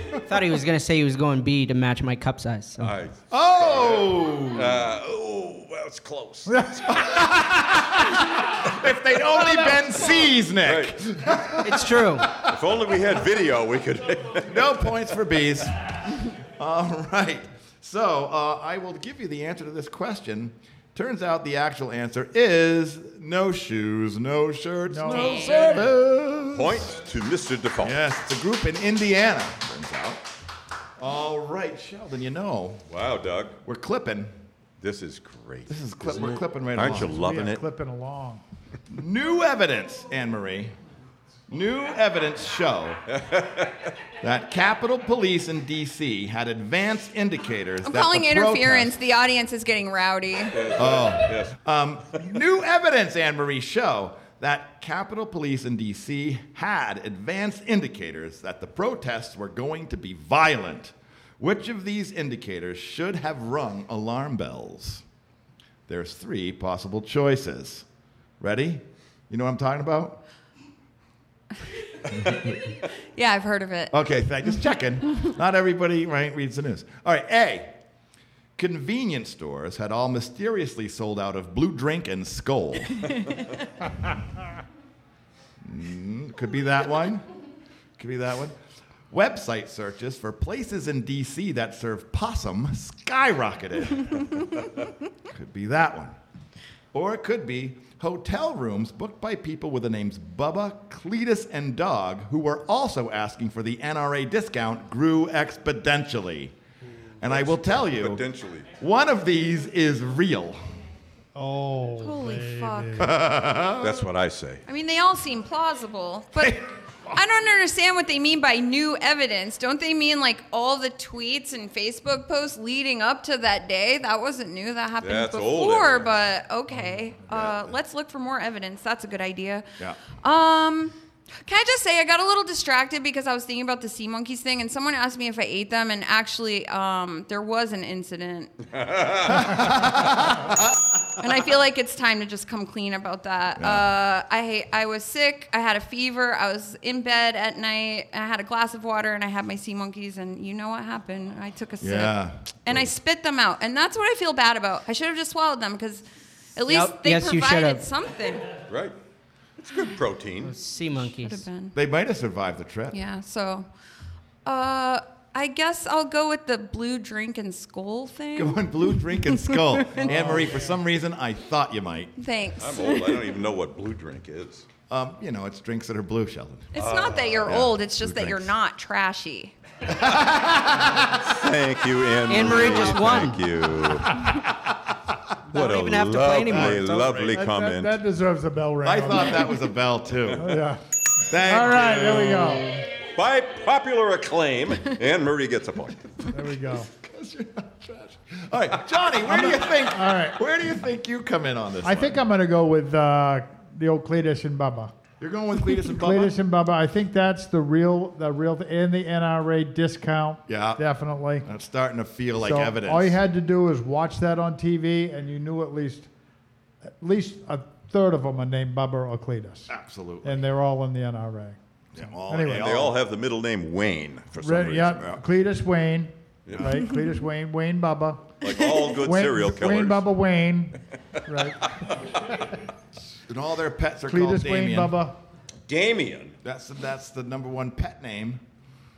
thought he was gonna say he was going B to match my cup size. So. I, Oh! uh, oh, well, it's close. if they'd only been C's, Nick. Right. it's true. If only we had video, we could. No points for bees. All right. So uh, I will give you the answer to this question. Turns out the actual answer is no shoes, no shirts, no, No. Dang. service. point to Mr. Default. Yes, it's a group in Indiana. Turns out. All right, Sheldon. You know Wow, Doug, we're clipping. this is great. This is clip. We're clipping right Aren't you along. loving yeah, it? Clipping along. New evidence, Anne Marie. New evidence show that Capitol Police in D.C. had advanced indicators. I'm that calling the interference. protest- The audience is getting rowdy. Yes. New evidence, Anne Marie, show that Capitol Police in D.C. had advanced indicators that the protests were going to be violent. Which of these indicators should have rung alarm bells? There's three possible choices. Ready? You know what I'm talking about? Yeah, I've heard of it. Okay, thank, just checking. Not everybody, right, reads the news. All right, A. Convenience stores had all mysteriously sold out of blue drink and skull. Mm, could be that one. Could be that one. Website searches for places in DC that serve possum skyrocketed. could be that one. Or it could be hotel rooms booked by people with the names Bubba, Cletus, and Dog, who were also asking for the NRA discount, grew exponentially. And I will tell you, Potentially. one of these is real. Oh, Holy fuck. That's what I say. I mean, they all seem plausible, but I don't understand what they mean by new evidence. Don't they mean like all the tweets and Facebook posts leading up to that day? That wasn't new. That happened That's old before, evidence. Mm-hmm. but okay. Uh, let's look for more evidence. That's a good idea. Yeah. Um, can I just say I got a little distracted because I was thinking about the sea monkeys thing, and someone asked me if I ate them, and actually, um, there was an incident. and I feel like it's time to just come clean about that. Uh, I I was sick. I had a fever. I was in bed at night. And I had a glass of water, and I had my sea monkeys, and you know what happened? I took a sip, Yeah. and I spit them out, and that's what I feel bad about. I should have just swallowed them because. At least Yep. they Yes, you should provided have. something. Right. It's good protein. Sea Should have monkeys. been. They might have survived the trip. Yeah, so uh, I guess I'll go with the blue drink and skull Go thing. on, blue drink and skull. Anne Marie, for some reason, I thought you might. Thanks. I'm old. I don't even know what blue drink is. Um, you know, it's drinks that are blue, Sheldon. It's not that you're yeah, old, it's just blue that you're drinks. not trashy. Thank you, Anne. Anne Marie just won. Thank you. I What a don't even have to play lovely, anymore. It's over. lovely That, that, comment. that deserves a bell ring. I thought that was a bell too. Yeah. Thank All right, you. there we go. By popular acclaim, Anne Marie gets a point. There we go. All right, Johnny, where do you think? All right. Where do you think you come in on this? I one? think I'm going to go with uh, the old Cletus and Bubba. you're going with Cletus and Bubba. Cletus and Bubba. I think that's the real, the real, and the NRA discount. Yeah. definitely. That's starting to feel like So evidence. All you had to do was watch that on TV, and you knew at least, at least a third of them are named Bubba or Cletus, Ah. Absolutely. and they're all in the NRA. Yeah, all- Anyway. They all have the middle name Wayne for some Right, reason. yeah, Yeah. Cletus Wayne, right? Cletus Wayne, Wayne Bubba, Like all good Wayne, serial killers. Wayne Bubba Wayne, right? and all their pets are called Cletus Wayne Damien. Bubba. Damien. That's the, that's the number one pet name